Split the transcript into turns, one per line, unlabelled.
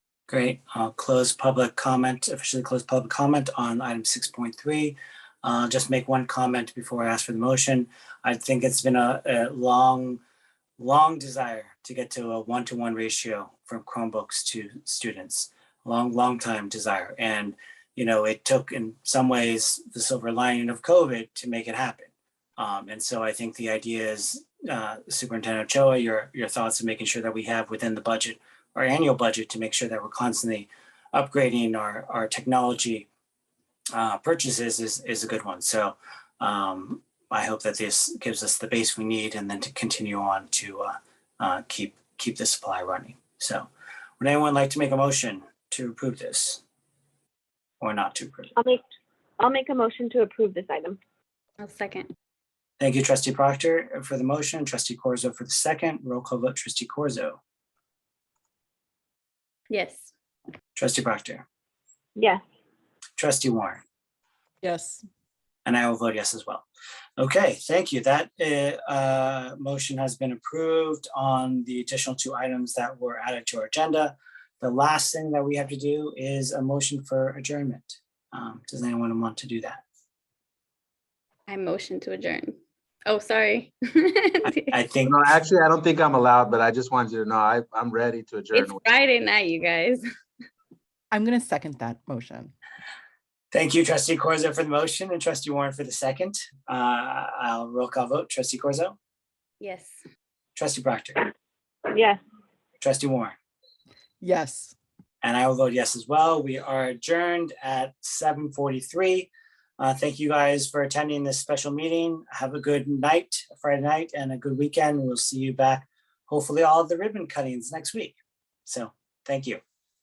Great. I'll close public comment, officially close public comment on item six point three. Uh, just make one comment before I ask for the motion. I think it's been a, a long, long desire to get to a one-to-one ratio from Chromebooks to students. Long, long time desire. And, you know, it took in some ways the silver lining of COVID to make it happen. Um, and so I think the idea is, uh, Superintendent Ochoa, your, your thoughts of making sure that we have within the budget our annual budget to make sure that we're constantly upgrading our, our technology uh, purchases is, is a good one. So um, I hope that this gives us the base we need and then to continue on to uh, uh, keep, keep the supply running. So would anyone like to make a motion to approve this? Or not to approve? it?
I'll make, I'll make a motion to approve this item.
I'll second.
Thank you, trustee Proctor for the motion, trustee Corzo for the second, roll call vote, trustee Corzo,
Yes.
trustee Proctor,
Yes,
trustee Warren.
Yes,
And I will vote yes as well. Okay, thank you. That uh, uh, motion has been approved on the additional two items that were added to our agenda. The last thing that we have to do is a motion for adjournment. Um, Does anyone want to do that?
I motion to adjourn. Oh, sorry.
I
It's
think,
No, actually, I don't think I'm allowed, but I just wanted you to know, I, I'm ready to adjourn.
Friday night, you guys.
I'm going to second that motion.
thank you, trustee Corzo for the motion and trustee Warren for the second. Uh, I'll roll call vote. Trustee Corzo,
Yes.
trustee Proctor,
yes.
trustee Warren.
Yes.
And I will vote yes as well. We are adjourned at seven forty-three. Uh, thank you guys for attending this special meeting. Have a good night, Friday night, and a good weekend. We'll see you back, hopefully all of the ribbon cuttings next week. So, thank you.